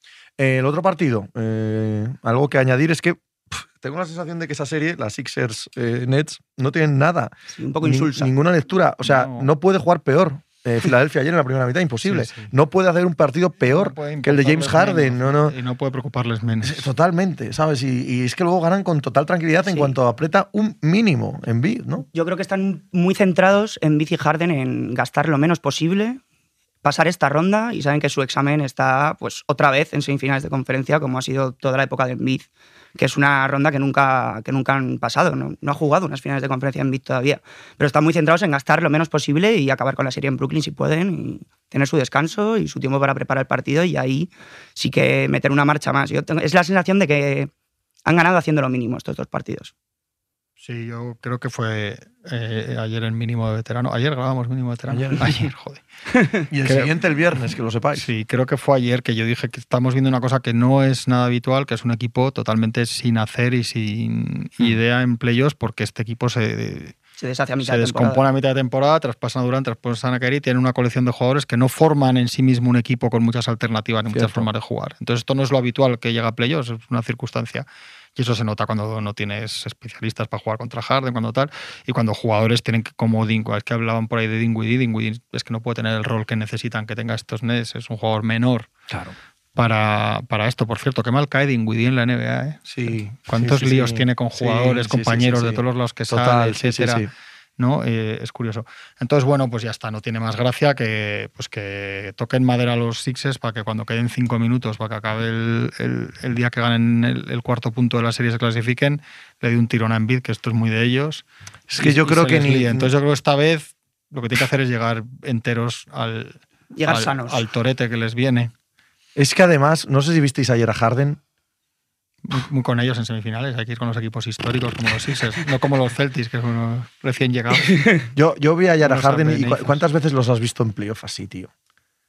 El otro partido, eh, algo que añadir es que pf, tengo la sensación de que esa serie, las Sixers eh, Nets, no tienen nada. Sí, un poco Ni- insulsa. ninguna lectura. O sea, no, No. puede jugar peor. Eh, Filadelfia ayer en la primera mitad, imposible. Sí, sí. No puede hacer un partido peor No puede que el de James importarles Harden. No, menos, no. Y no puede preocuparles menos. Totalmente, ¿sabes? Y, y es que luego ganan con total tranquilidad en Sí. cuanto aprieta un mínimo en B, ¿no? Yo creo que están muy centrados en Bici Harden en gastar lo menos posible, pasar esta ronda y saben que su examen está pues otra vez en semifinales de conferencia como ha sido toda la época de Embiid, que es una ronda que nunca, que nunca han pasado, no, no ha jugado unas finales de conferencia Embiid todavía, pero están muy centrados en gastar lo menos posible y acabar con la serie en Brooklyn si pueden y tener su descanso y su tiempo para preparar el partido y ahí sí que meter una marcha más. Yo tengo- es la sensación de que han ganado haciendo lo mínimo estos dos partidos. Sí, yo creo que fue eh, ayer el mínimo de veterano. Ayer grabamos mínimo de veterano. Ayer. ayer joder. Y el Creo- siguiente el viernes, que lo sepáis. Sí, creo que fue ayer que yo dije que estamos viendo una cosa que no es nada habitual, que es un Hmm. equipo totalmente sin hacer y sin idea en playoffs, porque este equipo se, se deshace a mitad se de temporada. descompone a mitad de temporada, traspasan a Durant, traspasan a Kyrie, tienen una colección de jugadores que no forman en sí mismo un equipo con muchas alternativas ni muchas Cierto. formas de jugar. Entonces esto no es lo habitual que llega a playoffs, es una circunstancia. Y eso se nota cuando no tienes especialistas para jugar contra Harden, cuando tal, y cuando jugadores tienen que, como Dingo, es que hablaban por ahí de Dinwiddie, Dinwiddie es que no puede tener el rol que necesitan que tenga estos Nets, es un jugador menor Claro. para, para esto. Por cierto, qué mal cae Dinwiddie en la NBA, ¿eh? Sí. ¿Cuántos sí, sí, líos sí. tiene con Sí, jugadores, sí, sí, compañeros sí, de sí. todos los lados que sale, Total, sí, sí, etcétera? sí. ¿no? Eh, es curioso. Entonces, bueno, pues ya está, no tiene más gracia que, pues que toquen madera los Sixes para que cuando queden cinco minutos, para que acabe el, el- el día que ganen el, el cuarto punto de la serie y se clasifiquen, le dé un tirón a Embiid, que esto es muy de ellos. Es que y- yo y creo se que les ni. lía. Entonces yo creo que esta vez lo que tiene que hacer es llegar enteros al, Llegar al- sanos. al torete que les viene. Es que además, no sé si visteis ayer a Harden. Muy, muy con ellos en semifinales, hay que ir con los equipos históricos como los Sixers, no como los Celtics, que son unos recién llegados. Yo, yo vi ayer a Unos Harden y cu- advenedizos. ¿cuántas veces los has visto en playoff así, tío?